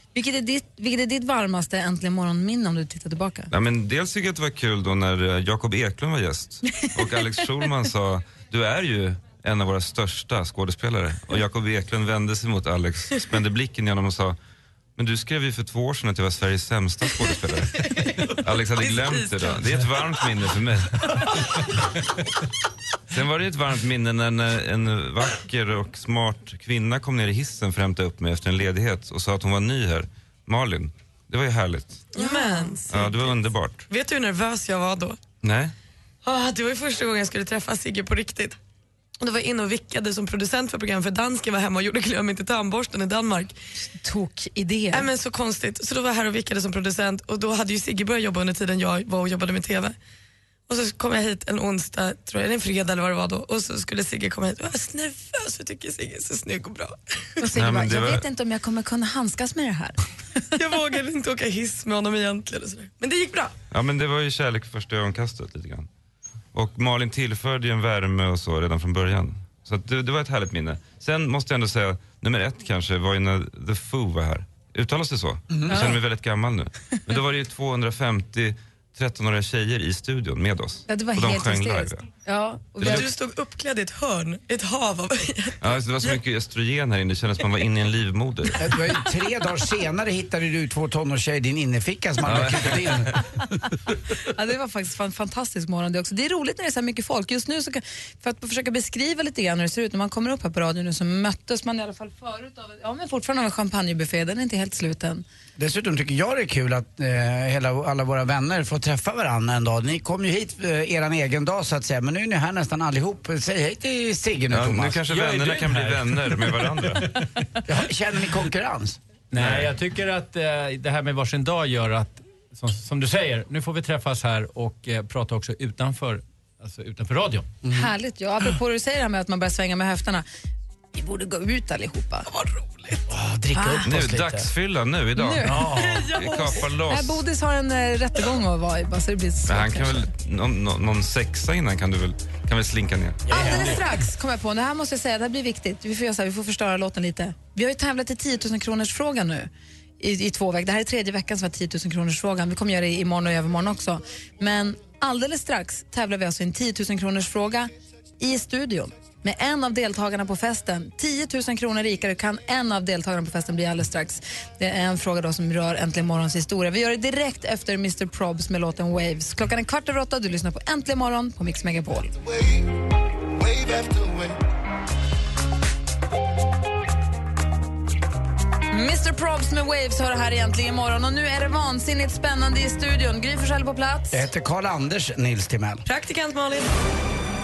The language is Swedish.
Vilket, är ditt, vilket är ditt varmaste Äntligen morgonminne om du tittar tillbaka? Ja, men dels tycker jag att det var kul då när eh, Jakob Eklund var gäst och Alex Schulman sa du är ju en av våra största skådespelare. Och Jakob Eklund vände sig mot Alex, spände blicken genom och sa men du skrev ju för två år sedan att jag var Sveriges sämsta skådespelare. Alex hade glömt det då. Det är ett varmt minne för mig. Sen var det ju ett varmt minne när en, en vacker och smart kvinna kom ner i hissen för att hämta upp mig efter en ledighet och sa att hon var ny här. Malin, det var ju härligt. Men, Ja, det var underbart. vet du hur nervös jag var då? Nej. Ah, det var ju första gången jag skulle träffa Sigge på riktigt. Och då var jag inne och vickade som producent för programmet för dansken var hemma och gjorde glöm inte tandborsten i Danmark. Tok idé. Nej men så konstigt. Så då var jag här och vickade som producent och då hade ju Sigge börjat jobba under tiden jag var och jobbade med TV. Och så kom jag hit en onsdag, tror jag, eller en fredag eller vad det var då och så skulle Sigge komma hit och jag var så nervös för jag tycker Sigge är så snygg och bra. Och Sigge Nej, men bara, det jag var- vet inte om jag kommer kunna handskas med det här. Jag vågade inte åka hiss med honom egentligen och sådär. Men det gick bra. Ja, men det var ju kärlek för första ögonkastet lite grann. Och Malin tillförde ju en värme och så redan från början. Så att det, det var ett härligt minne. Sen måste jag ändå säga, nummer ett kanske var ju när The Foo var här. Uttalas det så? Mhm. Jag känner mig väldigt gammal nu. Men då var det ju 250 13-åriga tjejer i studion med oss. Ja, det var och de helt sjöng hysteriskt. live. Ja, och vi Det har- luk- Du stod uppklädd i ett hörn, i ett hav av Ja, alltså, det var så mycket östrogen här inne, det kändes som man var inne i en livmoder. det var ju tre dagar senare hittade du två tonårstjejer i din innerficka som hade klickat in. Ja, det var faktiskt en fantastisk morgon det också. Det är roligt när det är så här mycket folk. Just nu, så kan, för att försöka beskriva lite grann hur det ser ut, när man kommer upp här på radion nu så möttes man i alla fall förut av, ja men fortfarande av en champagnebuffé, den är inte helt slut än. Dessutom tycker jag det är kul att eh, hela, alla våra vänner får träffa varandra en dag. Ni kom ju hit eh, eran egen dag så att säga, men nu är ni här nästan allihop. Säg hej till Sigge nu Ja, nu Thomas. kanske Jag är vännerna du kan bli här. vänner med varandra. Ja, Känner ni konkurrens? Nej, jag tycker att eh, det här med varsin dag gör att, som, som du säger, nu får vi träffas här och eh, prata också utanför, alltså utanför radion. Mm. Härligt. Ja, apropå det du säger här med att man börjar svänga med höfterna. Vi borde gå ut allihopa. Vad roligt. Åh, dricka Va? upp Nu, oss lite. dagsfylla nu idag. Nu. Ja. Vi kapar Nej, loss. Äh, Bodis har en eh, rättegång att vara i, bara så det blir svårt Men han kan kanske. väl, någon, någon, någon sexa innan kan du väl, kan väl slinka ner? Alldeles strax kommer jag på, det här måste jag säga, det här blir viktigt. Vi får, göra så här, vi får förstöra låten lite. Vi har ju tävlat i 10 000 kronors frågan nu i, i två veckor. Det här är tredje veckan som är 10 000 kronors frågan. Vi kommer göra det imorgon och övermorgon också. Men alldeles strax tävlar vi alltså i en 10 000 kronors fråga i studion med en av deltagarna på festen. 10 000 kronor rikare kan en av deltagarna på festen bli alldeles strax. Det är en fråga då som rör Äntligen morgons historia. Vi gör det direkt efter Mr Probs med låten Waves. Klockan är kvart över åtta, du lyssnar på Äntligen morgon på Mix Megapol. Mr Probs med Waves hör här egentligen imorgon och nu är det vansinnigt spännande i studion. Gry Forssell på plats. Jag heter Karl-Anders Nils Timell. Praktikant Malin.